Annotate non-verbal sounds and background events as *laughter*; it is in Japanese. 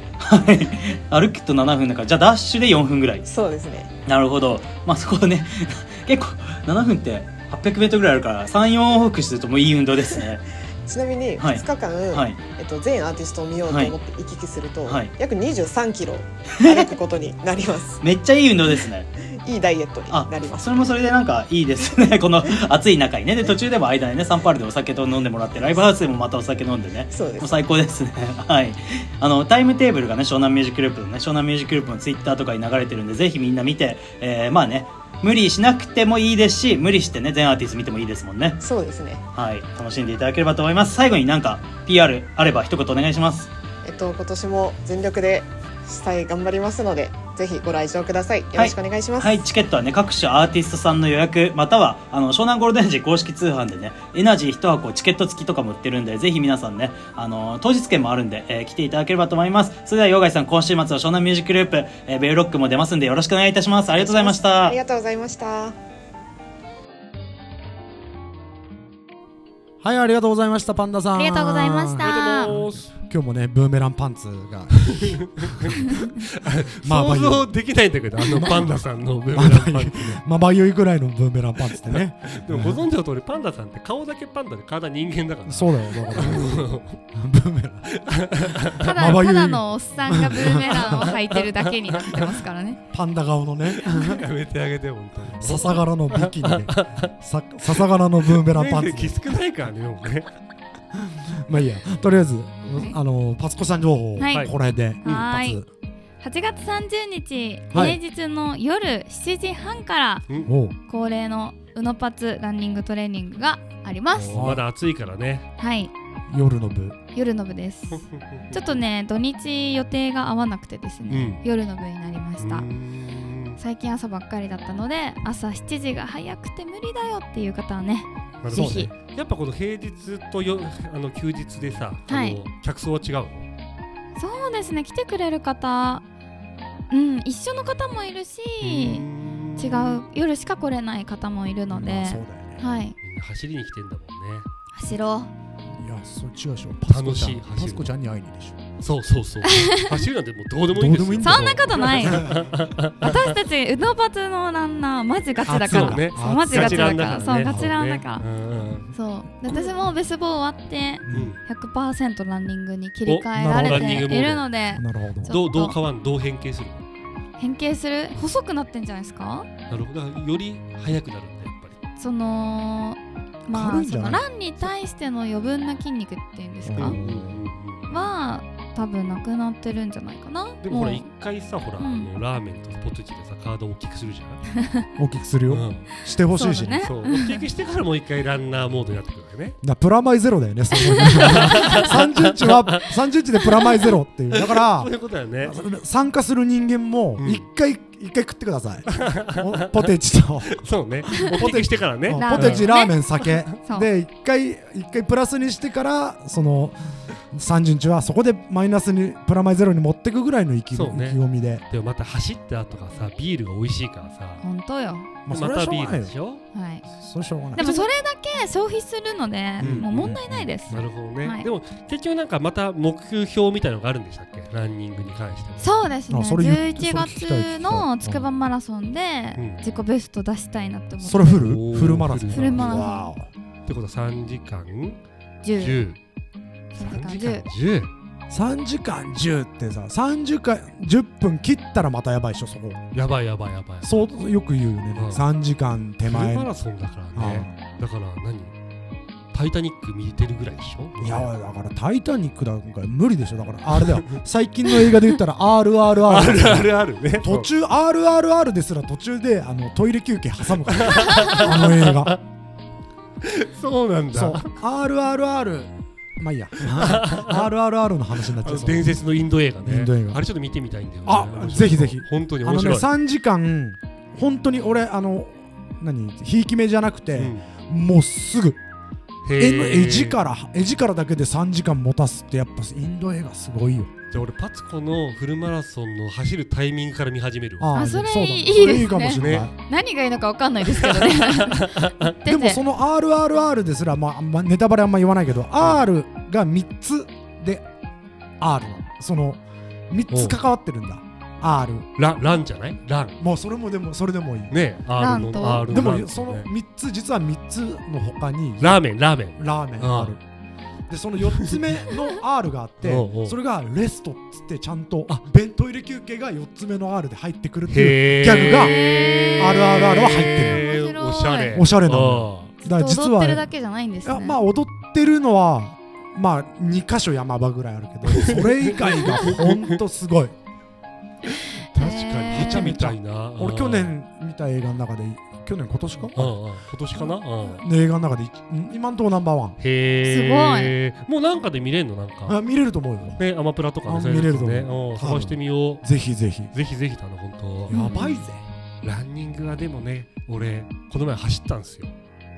はい歩くと7分だからじゃあダッシュで4分ぐらいそうですねなるほどまあそこはね *laughs* 結構7分って 800m ぐらいあるから34往復するともういい運動ですねちなみにはい2日間、はいえっと、全アーティストを見ようと思って行き来すると、はい約23キロ *laughs* 歩くことになります *laughs* めっちゃいい運動ですねいいダイエットにあなりますそれもそれでなんかいいですね *laughs* この暑い中にねで途中でも間にねサンパールでお酒と飲んでもらってライブハウスでもまたお酒飲んでねそうでもうす最高ですね *laughs* はいあのタイムテーブルがね湘南ミュージックグループのね湘南ミュージックグループのツイッターとかに流れてるんでぜひみんな見て、えーまあね無理しなくてもいいですし無理してね全アーティスト見てもいいですもんねそうですねはい楽しんでいただければと思います最後になんか PR あれば一言お願いしますえっと今年も全力で主催頑張りますのでぜひご来場くださいよろしくお願いします、はい、チケットはね、各種アーティストさんの予約、または、あの、湘南ゴールデンジ公式通販でね、エナジー一箱チケット付きとかも売ってるんで、ぜひ皆さんね、あの、当日券もあるんで、えー来ていただければと思います。それでは、ガイさん、今週末は湘南ミュージックグループ、えーベルロックも出ますんで、よろしくお願いいたします。ありがとうございました。ありがとうございましたはいありがとうございましたパンダさんありがとうございましありがたとうございます今日もねブーメランパンツ *laughs* がまあまあ想いいよ像できないんだけどあのパンダさんのブーメランパンツねまばゆいぐらいのブーメランパンツってねでもご存知の通りパンダさんって顔だけパンダで体人間だからそうだよだからブーメランまただばゆいただのおっさんがブーメランを履いてるだけになってますからねパンダ顔のねやめてあげて本当に笹柄のビキニでさ笹柄のブーメランパンツ面積で少ないからねもうねまあいいやとりあえずいあのパツコさん情報をこはいれで一はーい発8月30日、はい平日の夜7時半からおう恒例のうのぱつランニングトレーニングがありますまだ暑いからねはい夜の部夜の部 *laughs* ですちょっとね土日予定が合わなくてですね、う夜の部になりました、うーん最近朝ばっかりだったので朝7時が早くて無理だよっていう方はねなるほどぜひやっぱこの平日とよあの休日でさ、はいあの客層は違うのそうですね来てくれる方うん一緒の方もいるし、違う夜しか来れない方もいるのでまあ、そうだよねはいみんな走りに来てんだもんね走ろいやそっちはしょパツコちゃ楽しいん走るパツコちゃんに会いにでしょそうそうそう *laughs* 走るなんてもうどうでもいいんですどようでもいいうんだそんなこと *laughs* ない私たちうのぱつのランナーマジガチだかそうら、ねそうマジガチだからガチそうランガチランだから、ねうんそうで私もベースボール終わってうんうん100%ランニングに切り替えらおなれるほどランニングモてードいるのでなるほどちょっどうとどう変わんどう変形する変形する細くなってんじゃないですかなるほどだからより速くなるんだやっぱりそのま軽あいんじそゃなのいランに対しての余分な筋肉っていうんですうかんは多分なくなってるんじゃないかなでもほらう一回さほら、うんあのラーメンとポテチでさ体を大きくするじゃ大きくするん、ようんしてほしいしそうだねそう大きくしてからもう一回ランナーモードになってくるわけねだプラマイゼロだよね、そ *laughs* の30日は30日でプラマイゼロっていう、だかそういうことだよねら参加する人間もうん一回、一回食ってください、おポテチと、そう *laughs* ね大きくしてからねうんラーメポンテチ、ラーメン、酒そうで一回、一回プラスにしてから、その30日はそこでマイナスにプラマイゼロに持ってくぐらいの意気,、そうね意気込みで、でもまた走った後がさビールが美味しいからさ本当よまあ、そまれはしたょうビがーないルよで、しょはいそれはしょうがなでい。もそれだけ消費するので、うんもう問題ないです、なるほどね、はいでも結局なんかまた目標みたいのがあるんでしたっけランニングに関してはそうですねあそれ言う11それ聞きたい聞月きたいのつくばマラソンでうん自己ベスト出したいなって思ってそれフルおーフルマラソン。フルマラソンわってことは3時間10 10 3 3時時間間10お3時間10ってさ、3時間10分切ったらまたやばいでしょ、そこ。やばいやばいやばいそうよく言うよね、うん3時間手フ前ルマラソンだからねあだから何タイタニック見てるぐらいでしょいやだから「タイタニック」なんか無理でしょだからあれだよ *laughs* 最近の映画で言ったら「あ RRR るあるあるね」途中「RRR」ですら途中であのトイレ休憩挟むからあの映画そうなんそうだ RRR ま *laughs* あいいや RRR の話になっあちゃのうそう伝説のインド映画ねインド映画あれちょっと見てみたいんだよねあ面白ぜいひぜひ本当にあ面のね白い3時間本当に俺あの何ひいき目じゃなくて、うんもうすぐへ絵のー絵力絵力だけで3時間持たすってやっぱインド映画すごいよじゃあ俺パツコのフルマラソンの走るタイミングから見始めるわあーあそれうだいいそれいいですねかもしれない、何がいいのかわかんないですけどね *laughs* で出もてその RRR ですら、まああんま、ネタバレあんま言わないけど、R が3つで R なのその3つ関わってるんだ R ランランじゃないランもうそれもでもそれでもいいね R ランのと R でのランもねその3つ実は3つの他にラーメンラーメンラーメンうんあるでその4つ目の R があっ *laughs* おうおてうそれがレストっつってちゃんと弁トイレ休憩が4つ目の R で入ってくるっていうへーギャグがへー RRR は入ってる面白いおしゃれおしゃれなあのだから実踊っはてるだけじゃないんでいすやねまあ踊ってるのはまあ2箇所山場ぐらいある *laughs* けどそれ以外がほんとすごいー確かにへーハチみたいな俺去年見た映画の中で去年今年かうんうん今年かなうん映画の中で一今んとこナンバーワンへえすごいもうなんかで見れるのなんかあ見れると思うよねアマプラとかあねそういうやつ見れねると思ううん多分探してみよぜひぜひやうぜひぜひだな本ばいぜ当ランニングはでもね俺この前走ったんですよ